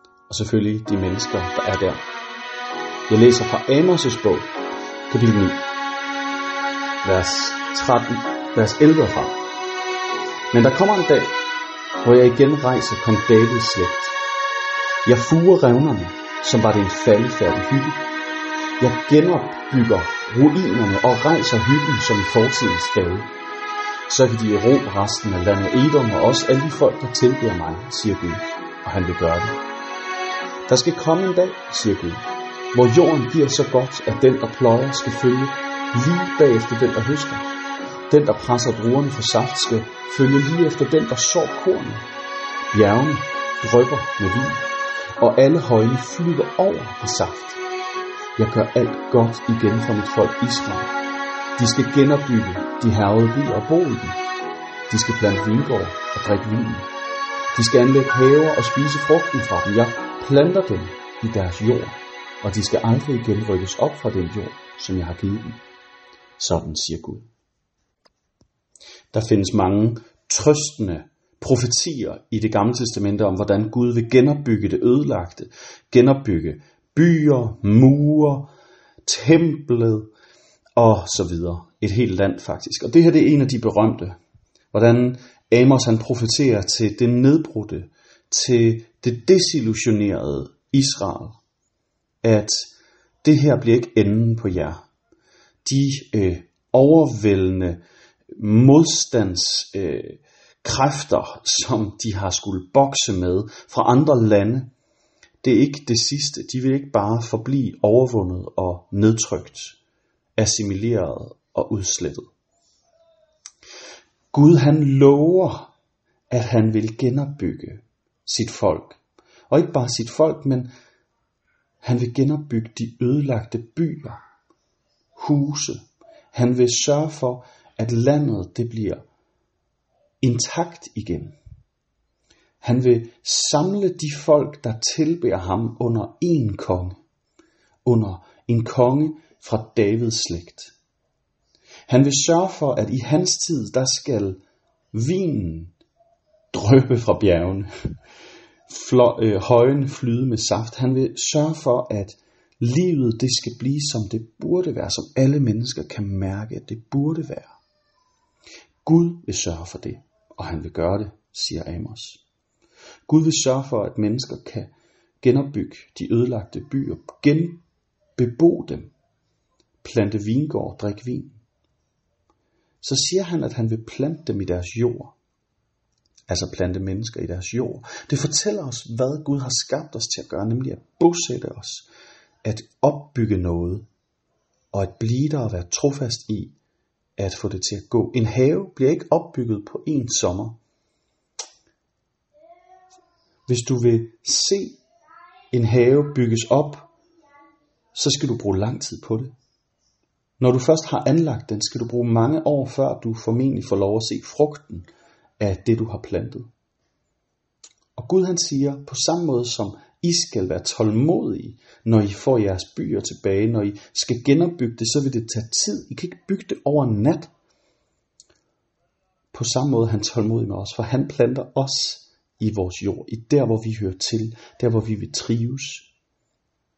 og selvfølgelig de mennesker, der er der. Jeg læser fra Amos' bog, kapitel 9, vers 13, vers 11 og frem. Men der kommer en dag, hvor jeg igen rejser kong Davids slægt. Jeg fuger revnerne, som var det en faldefærdig hytte. Jeg genopbygger ruinerne og rejser hytten som i fortidens dage. Så kan de erobre resten af landet Edom og også alle de folk, der tilbeder mig, siger Gud, og han vil gøre det. Der skal komme en dag, siger Gud, hvor jorden bliver så godt, at den, der pløjer, skal følge lige bagefter den, der høster. Den, der presser druerne for saft, skal følge lige efter den, der sår kornet. Bjergene drypper med vin, og alle højene flyder over af saft. Jeg gør alt godt igen for mit folk Israel. De skal genopbygge de hervede byer og bo i dem. De skal plante vingård og drikke vin. De skal anlægge haver og spise frugten fra dem. Jeg planter dem i deres jord, og de skal aldrig igen rykkes op fra den jord, som jeg har givet dem. Sådan siger Gud. Der findes mange trøstende profetier i det gamle testamente om, hvordan Gud vil genopbygge det ødelagte, genopbygge byer, mure, templet og så videre. Et helt land faktisk. Og det her det er en af de berømte. Hvordan Amos han profeterer til det nedbrudte, til det desillusionerede Israel, at det her bliver ikke enden på jer. De øh, overvældende modstandskræfter, øh, kræfter, som de har skulle bokse med fra andre lande, det er ikke det sidste. De vil ikke bare forblive overvundet og nedtrykt, assimileret og udslettet. Gud han lover, at han vil genopbygge sit folk. Og ikke bare sit folk, men han vil genopbygge de ødelagte byer, huse. Han vil sørge for, at landet det bliver intakt igen. Han vil samle de folk, der tilbærer ham under en konge, under en konge fra Davids slægt. Han vil sørge for, at i hans tid, der skal vinen drøbe fra bjergene, Flø, øh, højen flyde med saft. Han vil sørge for, at livet det skal blive, som det burde være, som alle mennesker kan mærke, at det burde være. Gud vil sørge for det, og han vil gøre det, siger Amos. Gud vil sørge for, at mennesker kan genopbygge de ødelagte byer, genbebo dem, plante vingård, drikke vin. Så siger han, at han vil plante dem i deres jord. Altså plante mennesker i deres jord. Det fortæller os, hvad Gud har skabt os til at gøre, nemlig at bosætte os, at opbygge noget, og at blive der og være trofast i, at få det til at gå. En have bliver ikke opbygget på en sommer. Hvis du vil se en have bygges op, så skal du bruge lang tid på det. Når du først har anlagt den, skal du bruge mange år, før du formentlig får lov at se frugten af det, du har plantet. Og Gud han siger, på samme måde som I skal være tålmodige, når I får jeres byer tilbage, når I skal genopbygge det, så vil det tage tid. I kan ikke bygge det over nat. På samme måde er han tålmodig med os, for han planter os i vores jord, i der hvor vi hører til, der hvor vi vil trives.